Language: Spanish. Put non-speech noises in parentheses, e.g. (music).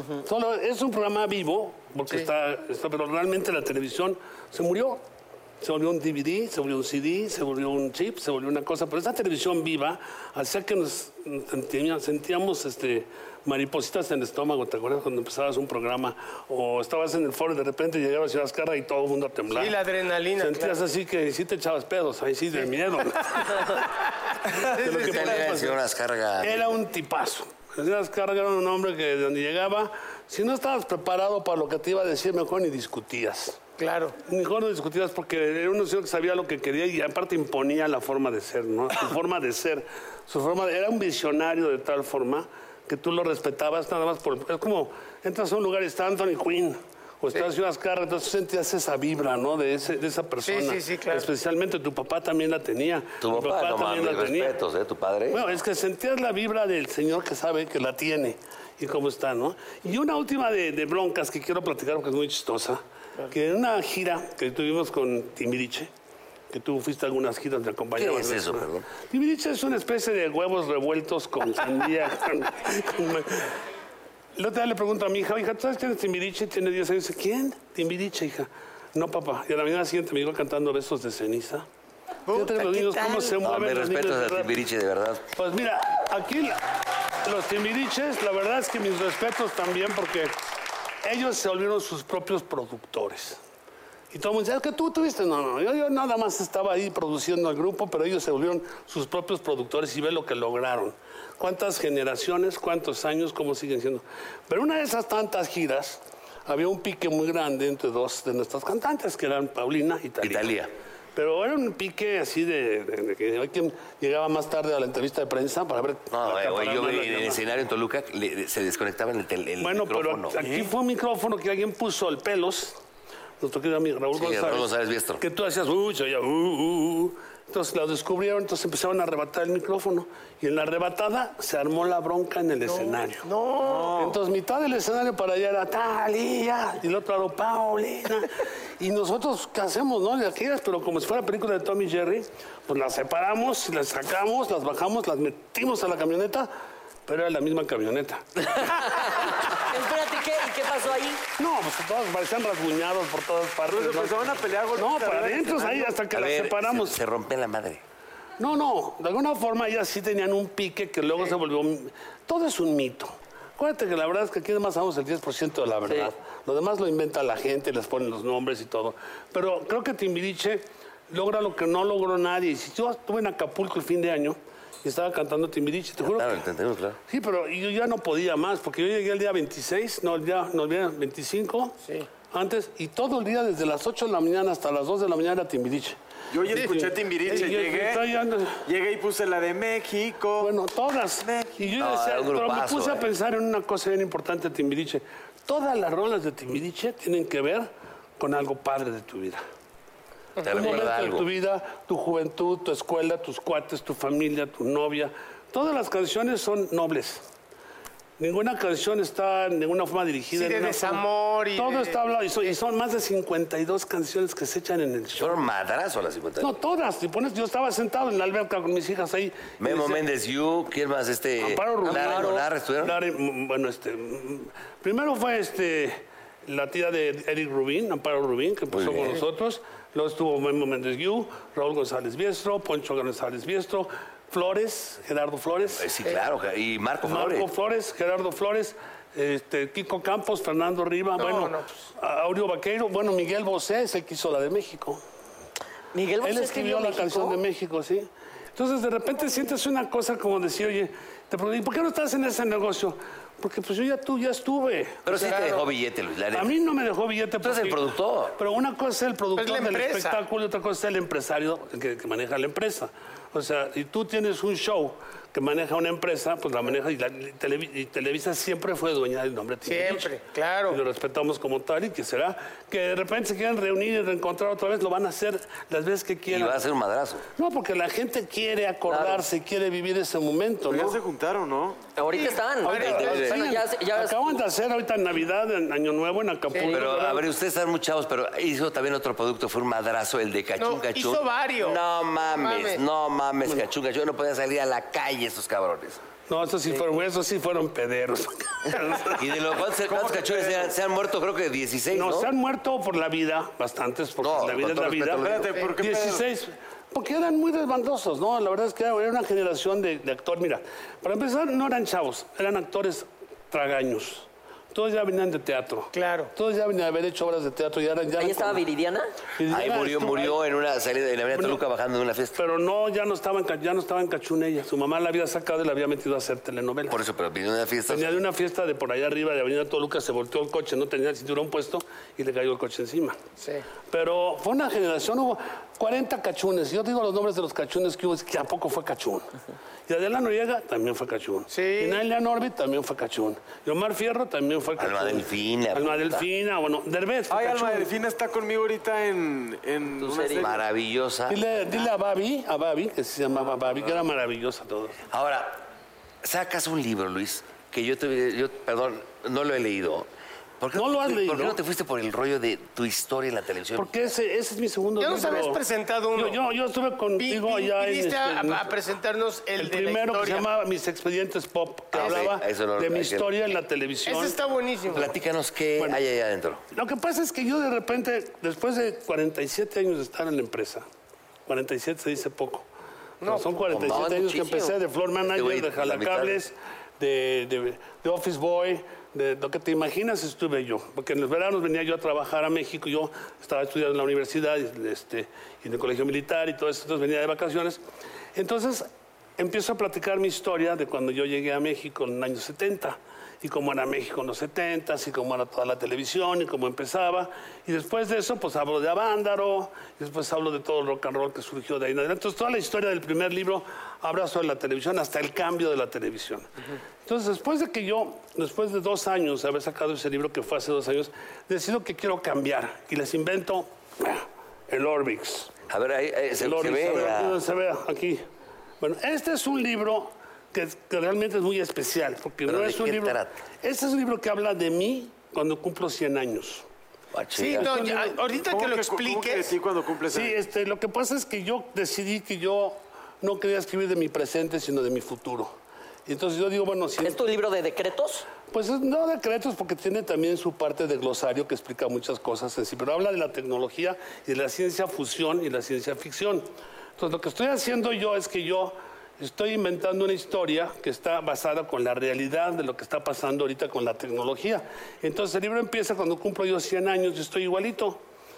Solo es un programa vivo, porque está, está, pero realmente la televisión se murió. Se volvió un DVD, se volvió un CD, se volvió un chip, se volvió una cosa. Pero esa televisión viva hacía que nos sentíamos, sentíamos, este, maripositas en el estómago. ¿Te acuerdas cuando empezabas un programa? O estabas en el foro y de repente llegaba a Ciudad Azcarra y todo el mundo a temblar. Sí, la adrenalina, Sentías claro. así que sí te echabas pedos, ahí sí de (laughs) miedo. De lo que Sí, podía Era pasar. unas cargas. Era un tipazo. Las cargas era un hombre que donde llegaba, si no estabas preparado para lo que te iba a decir, mejor ni discutías. Claro. Mejor no discutías porque era un señor que sabía lo que quería y aparte imponía la forma de ser, ¿no? Su forma de ser. Su forma de- era un visionario de tal forma que tú lo respetabas nada más por... Es como, entras a un lugar y está Anthony Quinn o estás en unas carreras, entonces sentías esa vibra, ¿no? De, ese- de esa persona. sí, sí, claro. Especialmente tu papá también la tenía. Tu Mi papá, no mames, respetos, ¿eh? Tu padre. bueno, es que sentías la vibra del señor que sabe que la tiene y cómo está, ¿no? Y una última de, de broncas que quiero platicar porque es muy chistosa. Que en una gira que tuvimos con Timbiriche, que tú fuiste a algunas giras de acompañado. ¿Qué es eso, perdón? Timbiriche es una especie de huevos (laughs) revueltos con sandía. con- con- El otro día le pregunto a mi hija, hija, ¿tú sabes quién es Timbiriche? Tiene 10 años. Dice, ¿Quién? Timbiriche, hija. No, papá. Y a la mañana siguiente me llegó cantando Besos de Ceniza. Fíjate que los niños, ¿cómo se No, mueven? me los niños, respeto a ¿verdad? Timbiriche, de verdad. Pues mira, aquí la- los timbiriches, la verdad es que mis respetos también porque ellos se volvieron sus propios productores. Y todo el mundo decía, "Es que tú tuviste. No, no, yo, yo nada más estaba ahí produciendo al grupo, pero ellos se volvieron sus propios productores y ve lo que lograron. Cuántas generaciones, cuántos años, cómo siguen siendo. Pero una de esas tantas giras, había un pique muy grande entre dos de nuestras cantantes, que eran Paulina y Talía. Talía. Pero era un pique así Eh, de, de- de que hay quien llegaba más tarde a la entrevista de prensa para ver. No, para eh, güey, acaparar yo más vi la en el llamada. escenario en Toluca le- se desconectaba en el, tel- el Bueno, micrófono. ¿Eh? pero aquí fue un micrófono que alguien puso al pelos. Nuestro querido amigo Raúl Sí, González. Raúl González Biestro. Que tú hacías, uy, yo, uh, uh, uh. Entonces lo descubrieron, entonces empezaron a arrebatar el micrófono. Y en la arrebatada se armó la bronca en el escenario. No. Entonces mitad del escenario para allá era Talía y el otro lado Paulina. y nosotros, ¿qué hacemos, no? De aquellas, pero como si fuera película de Tommy Jerry, pues las separamos, las sacamos, las bajamos, las metimos a la camioneta, pero era la misma camioneta. Espérate, qué? ¿Y qué pasó ahí? No, pues todos parecían rasguñados por todas partes. Entonces ¿no? empezaron a pelear golpes No, arriba para del adentro, ahí escenario. hasta que A las ver, separamos. Se, se rompe la madre. No, no, de alguna forma ellas sí tenían un pique que luego se volvió... un- Todo es un mito. Acuérdate que la verdad es que aquí además damos el 10% de la verdad. Eh, Lo demás lo inventa la gente, les ponen los nombres y todo. Pero creo que Timbiriche logra lo que no logró nadie. Y Si yo estuve en Acapulco el fin de año y estaba cantando Timbiriche, te juro Claro, que- entendemos, claro. Sí, pero yo ya no podía más, porque yo llegué el día 26, no, el día, no, el día 25, antes, y todo el día, desde las 8 de la mañana hasta las 2 de la mañana, Timbiriche. Yo ya escuché Timbiriche, Y- y- llegué, y- y- ando- llegué y puse la de México. Bueno, todas. Y yo No, decía, era un pero me grupazo, puse eh. a pensar en una cosa bien importante de Timbiriche. Todas las rolas de Timbiriche tienen que ver con algo padre de tu vida. Te Un momento recuerda de tu algo. vida, tu juventud, tu escuela, tus cuates, tu familia, tu novia. Todas las canciones son nobles. Ninguna canción está de ninguna forma dirigida. Sí, de ninguna forma- desamor y Todo de- está hablado. Y son, y son más de 52 canciones que se echan en el show. Fueron madrazo las 50. No, todas. Si pones, yo estaba sentado en la alberca con mis hijas ahí. y Memo decía, Méndez, you, ¿quién más? Este, Amparo Lara Rubio. Lara, ¿estuvieron? Lara, mm, bueno, este. mm, Primero fue este. La tía de Eric Rubín, Amparo Rubín, que empezó con nosotros. Luego estuvo Memo Méndez Guiú, Raúl González Biestro, Poncho González Biestro, Flores, Gerardo Flores. Eh, Sí, claro. Y Marco Flores. Marco Flores, Gerardo Flores, este, Kiko Campos, Fernando Riva, bueno, pues. a- Aureo Vaqueiro, bueno, Miguel Bosé es el que hizo la de México. Miguel Él Bosé escribió la México. canción de México, ¿sí? Entonces de repente sientes una cosa como decir, oye, te pregunto, ¿y por qué no estás en ese negocio? Porque pues yo ya tú ya estuve. Pero sí te dejó billete, Luis. La neta. A mí no me dejó billete. Tú eres el productor. Pero una cosa es el productor Es la del empresa. espectáculo y otra cosa es el empresario que, que maneja la empresa. O sea, y tú tienes un show que maneja una empresa, pues la maneja y, la- y Televi- y Televisa siempre fue dueña del nombre. de Timbiriche. Siempre, claro. Y lo respetamos como tal y que será que de repente se quieran reunir y reencontrar otra vez, lo van a hacer las veces que Y quieran. va a ser un madrazo. No, porque la gente quiere acordarse, quiere vivir ese momento, Pero ¿no? ya se juntaron, ¿no? Ahorita están. Ahorita- Ahorita- ahorita- bueno, ya, ya- Acaban de hacer ahorita en Navidad, en Año Nuevo, en Acapulco. Pero, ¿verdad? a ver, ustedes están muy chavos, pero hizo también otro producto, fue un madrazo, el de Cachún No, Cachún. hizo varios. No mames, Mames. no mames, Cachún Cachún. No podían salir a la calle esos (laughs) cabrones. No, esos sí fueron, esos sí fueron (laughs) pederos. Y de los cuántos, cuántos cachunes se han, se han muerto, creo que 16, ¿no? No, se han muerto por la vida, bastantes, porque No, la vida con es todo la respeto vida. lo digo. Espérate, ¿por qué pederos? 16. Porque eran muy desbandosos, ¿no? La verdad es que era una generación de, de actor. Mira, para empezar, no eran chavos, eran actores tragaños. Todos ya venían de teatro. Claro. Todos ya venían a haber hecho obras de teatro y eran ya. ahí estaba Viridiana. Viridiana. Ahí murió, estuvo- murió en una salida de la Avenida Bueno. Toluca bajando de una fiesta. Pero no, ya no estaba en, Ca- ya no estaba en Cachún ella. Su mamá la había sacado y la había metido a hacer telenovela. Por eso, pero vino de una fiesta. Venía de una fiesta de por allá arriba de Avenida Toluca, se volteó el coche, no tenía el cinturón puesto y le cayó el coche encima. Sí. Pero fue una generación, hubo 40 cachunes. Yo digo los nombres de los cachunes que hubo, es que a poco fue cachún. Y Adela Noriega también fue cachún. Sí. Y Naila Norby también fue cachún. Y Omar Fierro también fue cachún. Alma Delfina, Alma puta. Delfina, bueno, Derbez fue Ay, cachún. Alma Delfina está conmigo ahorita en, en una serie. Maravillosa. Dile, dile a Babi, a Babi, que se llamaba Babi, que era maravillosa todo. Ahora, sacas un libro, Luis, que yo te. Yo, perdón, no lo he leído. ¿Por qué No lo has ¿por leído? qué no te fuiste por el rollo de tu historia en la televisión? Porque ese, ese es mi segundo Ya libro. nos habías presentado uno. Yo, yo, yo estuve contigo Vi- vi- allá en viniste a, este- a- a presentarnos el, El de la primero que se historia. llamaba Mis Expedientes Pop, que Ah, sí, hablaba eso no- de mi hay que- historia en la televisión. Ese está buenísimo. Platícanos qué Bueno. hay allá adentro. Lo que pasa es que yo de repente, después de 47 años de estar en la empresa, 47 se dice poco. No, son 47 no, es años que muchísimo. Este empecé de floor manager, güey, de la jalacables, de, de- de office boy, de lo que te imaginas estuve yo. Porque en los veranos venía yo a trabajar a México, yo estaba estudiando en la universidad y, este, y en el colegio militar y todo eso, entonces venía de vacaciones. Entonces empiezo a platicar mi historia de cuando yo llegué a México en el año 70 y cómo era México en los 70 y cómo era toda la televisión y cómo empezaba. Y después de eso, pues hablo de Avándaro, y después hablo de todo el rock and roll que surgió de ahí en adelante. Entonces, toda la historia del primer libro habla sobre la televisión, hasta el cambio de la televisión. Entonces, después de que yo, después de dos años de haber sacado ese libro que fue hace dos años, decido que quiero cambiar y les invento el Orbix. A ver, ahí, ahí se, El se Orbix, ve. a ver, la- aquí donde se ve, aquí. Bueno, este es un libro que, que realmente es muy especial, porque ¿Pero no de es un qué libro... trata? Este es un libro que habla de mí cuando cumplo 100 años. Ah, Sí, chinga. (laughs) no, ya, ahorita ¿Cómo que lo cu- cómo que expliques. sí cuando cumples Sí, años? este, lo que pasa es que yo decidí que yo no quería escribir de mi presente, sino de mi futuro. Y entonces yo digo, bueno, si... ¿Es tu libro de decretos? Pues no decretos, porque tiene también su parte de glosario que explica muchas cosas en sí, pero habla de la tecnología y de la ciencia fusión y la ciencia ficción. Entonces, lo que estoy haciendo yo es que yo estoy inventando una historia que está basada con la realidad de lo que está pasando ahorita con la tecnología. Entonces, el libro empieza cuando cumplo yo 100 años y estoy igualito.